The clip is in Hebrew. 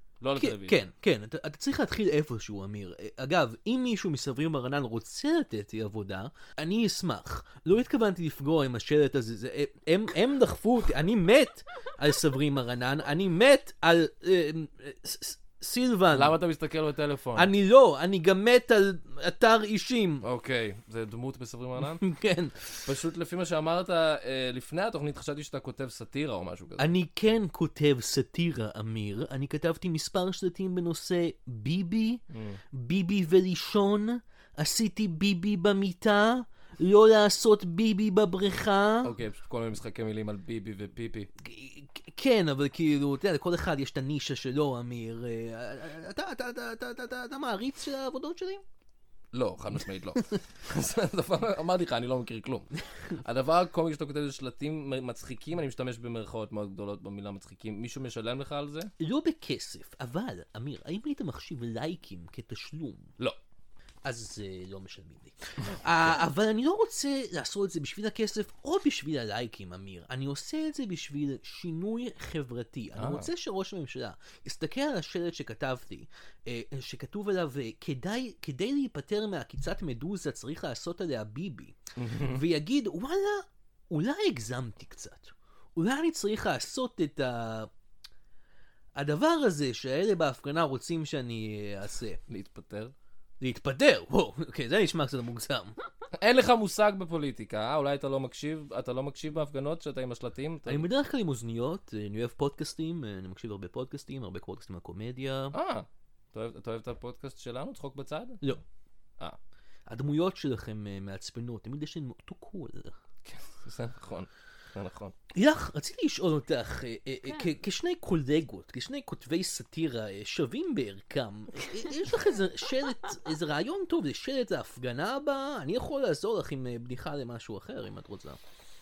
לא כן, לטלוויזיה. כן, כן, אתה, אתה צריך להתחיל איפשהו, אמיר. אה, אגב, אם מישהו מסברים ברנן רוצה לתת לי עבודה, אני אשמח. לא התכוונתי לפגוע עם השלט הזה, זה, אה, הם, הם דחפו אותי, אני מת על סברים ברנן, אני מת על אה, אה, ס- ס- סילבן. למה אתה מסתכל בטלפון? אני לא, אני גם מת על אתר אישים. אוקיי, זה דמות בסברים ענן? כן. פשוט לפי מה שאמרת אה, לפני התוכנית, חשבתי שאתה כותב סאטירה או משהו כזה. אני כן כותב סאטירה, אמיר. אני כתבתי מספר שלטים בנושא ביבי, ביבי ולישון, עשיתי ביבי במיטה, לא לעשות ביבי בבריכה. אוקיי, פשוט כל מיני משחקי מילים על ביבי ופיפי. כן, אבל כאילו, אתה יודע, לכל אחד יש את הנישה שלו, אמיר. אה, אתה, אתה, אתה, אתה, אתה, אתה, אתה מעריץ של העבודות שלי? לא, חד משמעית לא. אז הדבר- אמרתי לך, אני לא מכיר כלום. הדבר הקומי שאתה כותב זה שלטים מצחיקים, אני משתמש במרכאות מאוד גדולות במילה מצחיקים. מישהו משלם לך על זה? לא בכסף, אבל, אמיר, האם היית מחשיב לייקים כתשלום? לא. אז אה, לא משלמים לי. אה, אבל אני לא רוצה לעשות את זה בשביל הכסף או בשביל הלייקים, אמיר. אני עושה את זה בשביל שינוי חברתי. אני אה. רוצה שראש הממשלה יסתכל על השלט שכתבתי, אה, שכתוב עליו, אה, "כדאי- כדי להיפטר מעקיצת מדוזה צריך לעשות עליה ביבי, ויגיד, וואלה, אולי הגזמתי קצת. אולי אני צריך לעשות את ה... הדבר הזה שאלה בהפגנה רוצים שאני אה, אעשה. להתפטר. להתפטר, וואו, אוקיי, זה נשמע קצת מוגזם. אין לך מושג בפוליטיקה, אה? אולי אתה לא מקשיב, אתה לא מקשיב בהפגנות שאתה עם השלטים? אתה- אני בדרך כלל עם אוזניות, אה, אני אוהב פודקאסטים, אה, אני מקשיב הרבה פודקאסטים, הרבה פודקאסטים על קומדיה. אה, אתה אוהב- אתה אוהב את הפודקאסט שלנו, צחוק בצד? לא. אה. הדמויות שלכם אה, מעצבנות, תמיד יש להן אותו קול. כן, זה נכון. זה נכון. לך, רציתי לשאול אותך, אה, אה, אה, כן. כ- כשני קולגות, כשני כותבי סאטירה אה, שווים בערכם, אה, אה, יש לך איזה שלט, איזה רעיון טוב לשלט ההפגנה הבאה? אני יכול לעזור לך עם אה, בדיחה למשהו אחר, אם את רוצה.